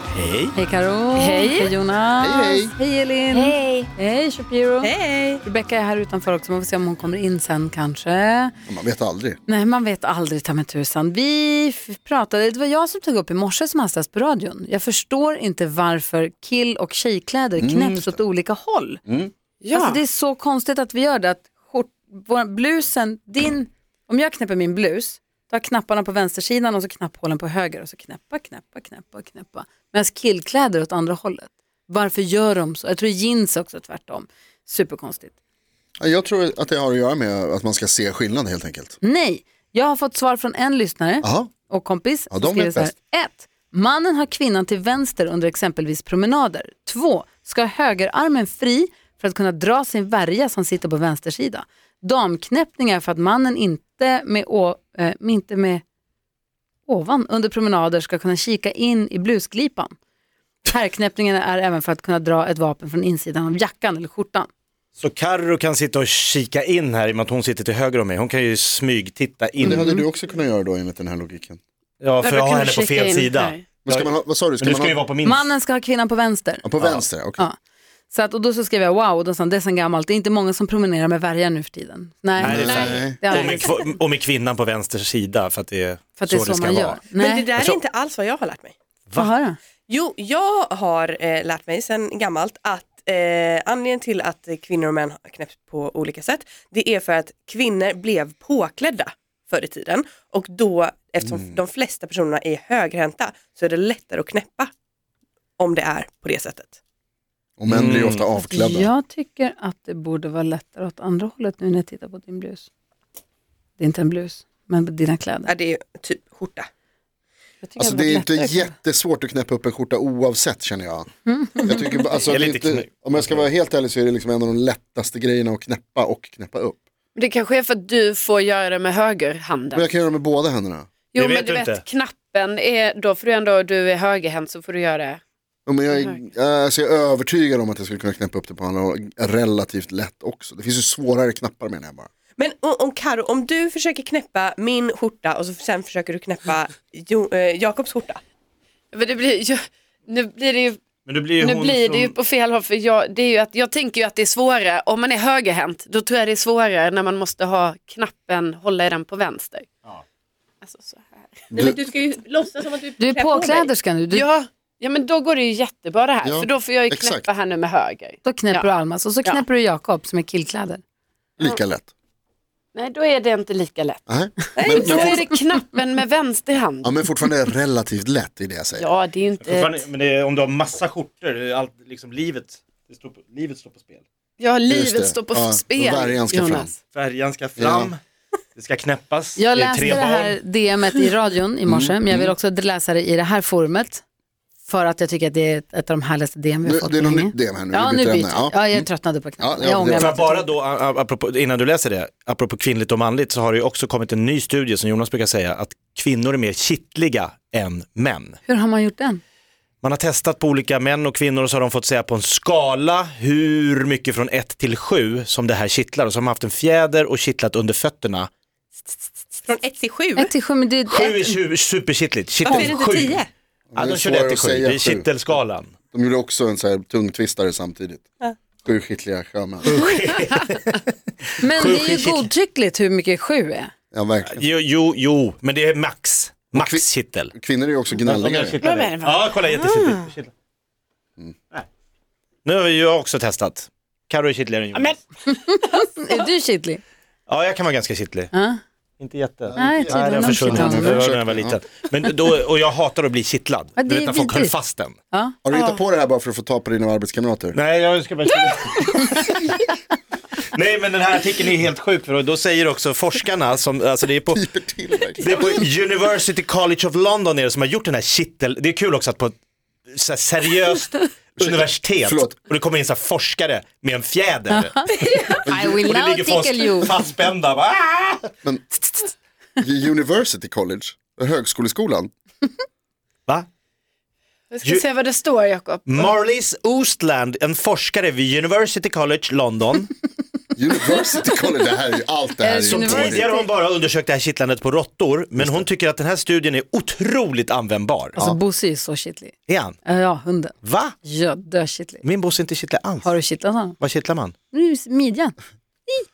Hej. Hej Karo. Hej. Hej Jonas. Hej, Hej Elin. Hej. Hej Shapiro. Hej. Rebecca är här utanför också. Man får se om hon kommer in sen kanske. Man vet aldrig. Nej, man vet aldrig ta med tusan. Vi f- pratade, det var jag som tog upp i morse som hastigast på radion. Jag förstår inte varför kill och tjejkläder knäpps åt olika håll. Ja. Alltså det är så konstigt att vi gör det. Att skjort, vår, blusen, din, om jag knäpper min blus, då har knapparna på vänstersidan och så knapphålen på höger och så knäppa, knäppa, knäppa, knäppa. Medan killkläder åt andra hållet. Varför gör de så? Jag tror jeans också tvärtom. Superkonstigt. Ja, Jag tror att det har att göra med att man ska se skillnad helt enkelt. Nej, jag har fått svar från en lyssnare Jaha, och kompis Ja, som de skriver vet så här. bäst. 1. Mannen har kvinnan till vänster under exempelvis promenader. 2. Ska ha högerarmen fri för att kunna dra sin värja som sitter på vänster sida. Damknäppningar för att mannen inte med, å, eh, inte med ovan under promenader ska kunna kika in i blusglipan. Herrknäppningen är även för att kunna dra ett vapen från insidan av jackan eller skjortan. Så Carro kan sitta och kika in här i och med att hon sitter till höger om mig. Hon kan ju smygtitta in. det hade du också kunnat göra då enligt den här logiken. Ja, för Varför jag har kan henne du på kika fel in sida. här? Men ska man ha, vad sa du? Ska Men du man ska ju ha, vara på min Mannen ska ha kvinnan på vänster. ja, på vänster? okej. Ja. Så att, och då så skrev jag wow, och då sa han, det är sen gammalt, det är inte många som promenerar med värja nu för tiden. Nej, Nej, det är Nej. det är och, med, alldeles, kv- och med kvinnan på vänster sida för att det är, för att det är så, ska man vara. gör. Men det Nej, där Alltså- är inte alls vad jag har lärt mig. få höra. Jo, jag har eh, lärt mig sedan gammalt att eh, anledningen till att eh, kvinnor och män har knäppt på olika sätt, det är för att kvinnor blev påklädda förr i tiden och då, eftersom de flesta personerna är högerhänta, så är det lättare att knäppa om det är på det sättet. Och män Mm. blir ju ofta avklädda. Jag tycker att det borde vara lättare åt andra hållet nu när jag tittar på din blus. Det är inte en blus, men dina kläder. Ja, det är typ skjorta. Jag tycker Alltså hade det är varit inte lättare. jättesvårt att knäppa upp en skjorta oavsett känner jag. Mm. jag tycker, bara- alltså, Jag är det är lite inte, knäpp. om jag ska vara helt ärlig så är det liksom en av de lättaste grejerna att knäppa och knäppa upp. Det kanske är för att du får göra det med högerhanden. Men jag kan göra det med båda händerna. Jo Det vet men du du vet inte. knappen, är, då får du ändå, du är högerhänt så får du göra det. Ja, Men jag, är- alltså, jag är övertygad om att jag skulle kunna knäppa upp det på andra håll relativt lätt också. Det finns ju svårare knappar menar jag bara. Men o- om Karo, om du försöker knäppa min skjorta och så sen försöker du knäppa jo, eh, Jakobs skjorta. Men det blir, ju- nu blir det ju, Men det blir ju nu hon blir som... det ju på fel håll för jag, det är ju att, jag tänker ju att det är svårare, om man är högerhänt då tror jag det är svårare när man måste ha knappen, hålla i den på vänster. Alltså så här. Du, ska ju låtsas som att Du är påkläderska nu, du, Ja, ja men då går det ju jättebra det här, Ja, för då får jag ju exakt. knäppa här nu med höger. då knäpper Ja. du Almas och så Ja. knäpper du Jakob som är killkläder. lika lätt. Nej då är det inte lika lätt. Nej. Nej, Men, då men, är det knappen med vänster hand. ja, men fortfarande relativt lätt i det jag säger. Ja, det är ju inte... Fortfarande- Men det är, om du har massa skjortor, det är allt, liksom livet, det står på, livet står på spel. Ja, Just det. livet står på Ja, spel, värjan ska fram. Jonas. Färjan ska fram, det ska knäppas, Jag det är läste tre det barn. här DMet i radion i morse, men jag vill också läsa det i det här forumet. För att jag tycker att det är ett av de härligaste DM vi Nu, har fått det är på något länge. nytt DM här nu. Ja, vi nu byter byter ämne. jag. Ja, jag tröttnade på Ja, knappen. ja, jag det ångrar Får mig. jag bara då, a- a- apropå, innan du läser det, apropå kvinnligt och manligt så har det ju också kommit en ny studie som Jonas brukar säga att kvinnor är mer kittliga än män. Hur har man gjort den? Man har testat på olika män och kvinnor och så har de fått säga på en skala hur mycket från 1 till 7 som det här kittlar och så har man haft en fjäder och kittlat under fötterna. Från 1 till 7. 1 till 7, men det är 7 är tju- superkittligt, Varför är det kittligt. inte 7. 10? Ja, Det är de körde 1 svårare till att 7, säga det är sju. kittelskalan. De gjorde också en så här tungtvistare samtidigt. Ja. Sju skickliga sjömän. Men Sju det är ju skickligt. godtyckligt hur mycket sju är. Ja, verkligen. Jo, jo, jo, men det är max. kvi- Max kittel. Kvinnor är ju också gnälligare. Vad är det? Ja, kolla Ah. jättekittlad. Nej. Nu har ju jag också testat. Carro är kittligare än Jonas. Är du kittlig? Ja, jag kan vara ganska kittlig. Ja. Inte jätte. Ah. Nej, Nej, tydligen den har de försvunnit. kittlat Den honom. var när jag var liten. Men då, och jag hatar att bli kittlad. Ja, det du vet är när folk höll vidrigt. fast den. Ja. Har du hittat på det här bara för att få ta på dina arbetskamrater? Nej, jag ska bara Nej, men den här artikeln är helt sjuk. För då säger också forskarna, som, alltså det är Typ. på Piper till verkligen. Det är på University College of London är det som har gjort den här kittel, det är kul också att på ett så här seriöst universitet Förlåt. och det kommer in så här forskare med en fjäder I will och det now ligger tickle you. folk fastspända. bara, "Ah!" University College, högskoleskolan. Va? Vi ska Ju- se vad det står Jakob. Marlies Oostland, en forskare vid University College London. University College, det här är ju allt det här är Som ju tidigare- dåligt. Tidigare har hon bara undersökt det här kittlandet på råttor, men hon tycker att den här studien är otroligt användbar. Alltså Bosse är ju så kittlig. Är han? Eh, Ja, hunden. Va? Ja, dökittlig. Min boss är inte kittlar alls. Har du kittlat honom? Vad kittlar man? Nu, midjan.